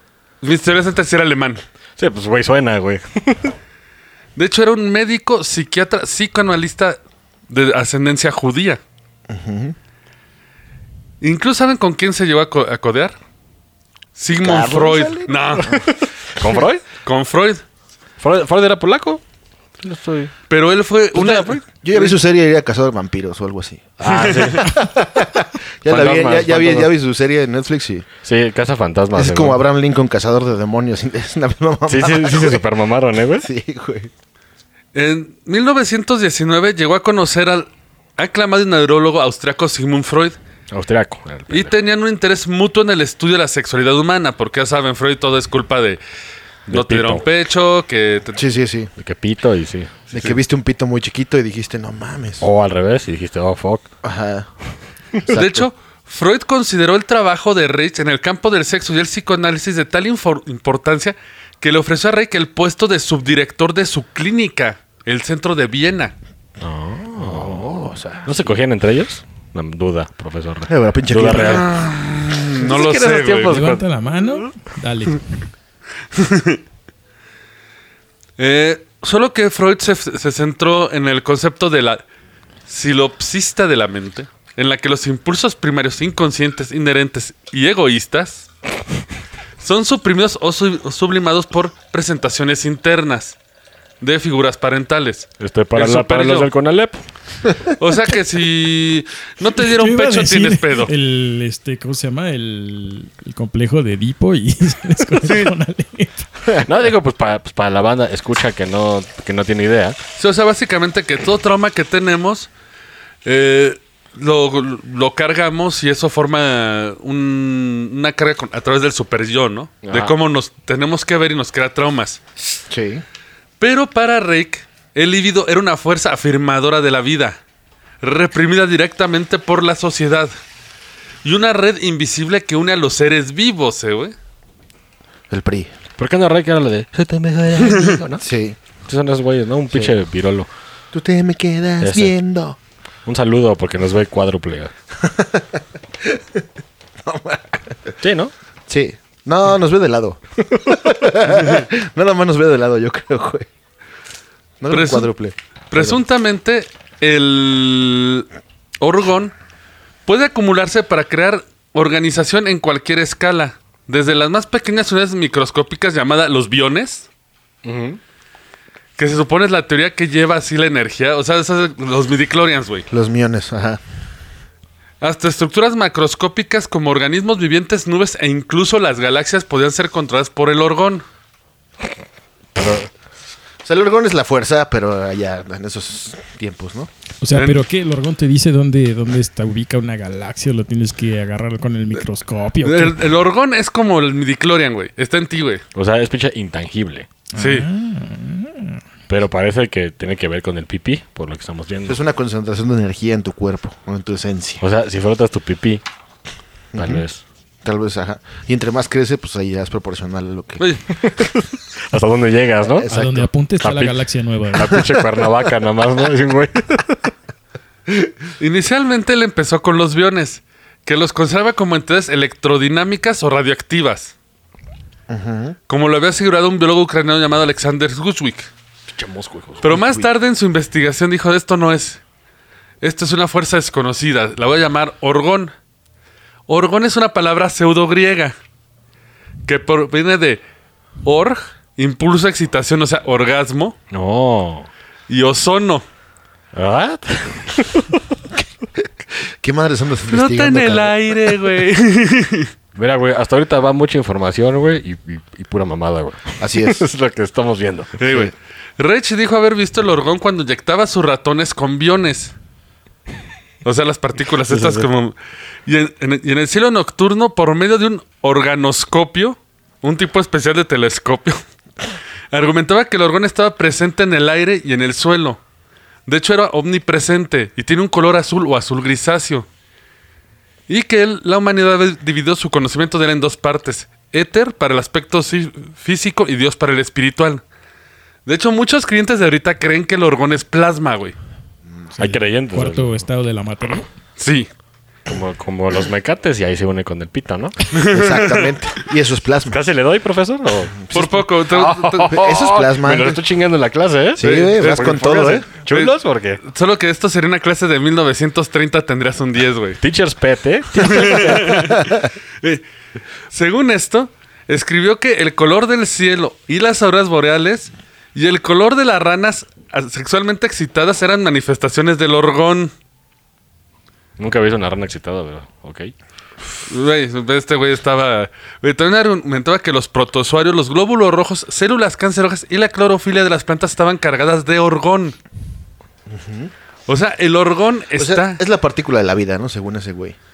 Mis teorías antes era alemán. Sí, pues, güey, suena, güey. De hecho, era un médico, psiquiatra, psicoanalista de ascendencia judía. Incluso, ¿saben con quién se llevó a, co- a codear? Sigmund Carlos Freud. Salinas. No, ¿Con Freud? con Freud. ¿Freud, Freud era polaco? No estoy... Pero él fue una. Yo ya vi su serie, era Cazador de Vampiros o algo así. Ah, Ya, la vi, ya, Fantasmas, ya vi, fantasmas. ya vi su serie en Netflix y Sí, Casa Fantasma. es según. como Abraham Lincoln, Cazador de Demonios. Es la misma mamá. Sí, sí, sí, se supermamaron, ¿eh, güey? Sí, güey. En 1919 llegó a conocer al aclamado neurólogo austriaco Sigmund Freud Austriaco. el y pendejo. tenían un interés mutuo en el estudio de la sexualidad humana, porque ya saben, Freud todo es culpa de. no te pito. dieron pecho, que te Sí, sí, sí. De que pito y sí. De que viste un pito muy chiquito y dijiste, no mames. O al revés y dijiste, oh, fuck. Ajá. De Exacto. hecho, Freud consideró el trabajo de Reich en el campo del sexo y el psicoanálisis de tal infor- importancia que le ofreció a Reich el puesto de subdirector de su clínica, el centro de Viena. ¿No se cogían entre ellos? No, duda, profesor. Eh, bueno, pinche duda clip. real. No lo que en sé, esos tiempos- güey. Levanta la mano. Dale. Eh, solo que Freud se, se centró en el concepto de la silopsista de la mente, en la que los impulsos primarios inconscientes, inherentes y egoístas son suprimidos o sub- o sublimados por presentaciones internas de figuras parentales. Este para, El la- para super los yo. del Conalep. O sea que si no te dieron Yo iba a pecho, decir tienes pedo. El, este, ¿cómo se llama? El, el complejo de Edipo y sales con el Conalep. No, digo, pues para, pues para la banda, escucha que no, que no tiene idea. Sí, o sea, básicamente que todo trauma que tenemos eh, lo, lo cargamos y eso forma un- una carga con- a través del super yo, ¿no? De Ajá. cómo nos tenemos que ver y nos crea traumas. Sí. Pero para Rick, El líbido era una fuerza afirmadora de la vida, reprimida directamente por la sociedad. Y una red invisible que une a los seres vivos, eh, güey. El PRI. ¿Por qué no Rey que era la de... "Se te mejora el amigo", ¿no? Sí. Esos son esos güeyes, ¿no? Un pinche virolo. Tú te me quedas Ese. viendo. Un saludo porque nos ve cuádruple. güey. sí, ¿no? Sí. No, nos ve de lado. Nada más nos ve de lado, yo creo, güey. No Pero es es- cuádruple. Presuntamente, el orgón puede acumularse para crear organización en cualquier escala, desde las más pequeñas unidades microscópicas llamadas los biones, que se supone es la teoría que lleva así la energía, o sea, esas- los midichlorians, güey. Los miones, ajá. Hasta estructuras macroscópicas como organismos vivientes, nubes e incluso las galaxias podían ser controladas por el orgón. O sea, el orgón es la fuerza, pero allá en esos tiempos, ¿no? O sea, Ven. pero ¿qué? ¿El orgón te dice dónde, dónde está, ubica una galaxia? ¿Lo tienes que agarrar con el microscopio? ¿Qué? El, el orgón es como el midichlorian, güey. Está en ti, güey. O sea, es pinche intangible. Sí. Pero parece que tiene que ver con el pipí, por lo que estamos viendo. Es una concentración de energía en tu cuerpo, o en tu esencia. O sea, si frotas tu pipí, tal vez. Tal vez, ajá. Y entre más crece, pues ahí ya es proporcional a lo que... Güey, Hasta dónde llegas, ¿no? A donde apunte está la Capi- galaxia nueva. La pinche cuernavaca nada más, ¿no? Es un güey. Inicialmente él empezó con los biones, que los conserva como entidades electrodinámicas o radioactivas. Como lo había asegurado un biólogo ucraniano llamado Alexander Gushwick. Pero más tarde en su investigación dijo, esto no es. Esto es una fuerza desconocida. La voy a llamar orgón. Orgón es una palabra pseudo-griega que proviene de org, impulso, excitación, o sea, orgasmo, No. ¿Ah? y ozono. ¿What? ¿Qué madres andas Flota en investigando? el cabrón? aire, güey. Mira, güey, hasta ahorita va mucha información, güey, y, y- y pura mamada, güey. Así es. es lo que estamos viendo. Sí, güey. Rich dijo haber visto el orgón cuando inyectaba sus ratones con biones. O sea, las partículas estas como... Y en, en- y en el cielo nocturno, por medio de un organoscopio, un tipo especial de telescopio, argumentaba que el orgón estaba presente en el aire y en el suelo. De hecho, era omnipresente y tiene un color azul o azul grisáceo. Y que él- la humanidad dividió su conocimiento de él en dos partes. Éter para el aspecto sí- físico y Dios para el espiritual. De hecho, muchos clientes de ahorita creen que el orgón es plasma, güey. Hay creyentes. Cuarto güey. estado de la materia. Sí. Como, como los mecates y ahí se une con el pito, ¿no? Exactamente. Y eso es plasma. ¿Casi le doy, profesor? O... Por poco. te- te- Eso es Oh, plasma. Me lo estoy chingando en la clase, ¿eh? Sí, güey, vas con todo, ¿eh? ¿Chulos? ¿Por qué? Solo que esto sería una clase de 1930, tendrías un 10, güey. Teacher's pet, ¿eh? Según esto, escribió que el color del cielo y las auroras boreales y el color de las ranas sexualmente excitadas eran manifestaciones del orgón. Nunca había visto una rana excitada, pero ok. Güey, este güey estaba. güey, también argumentaba que los protozoarios, los glóbulos rojos, células cancerógenas y la clorofilia de las plantas estaban cargadas de orgón. O sea, el orgón O está. sea, es la partícula de la vida, ¿no? Según ese güey.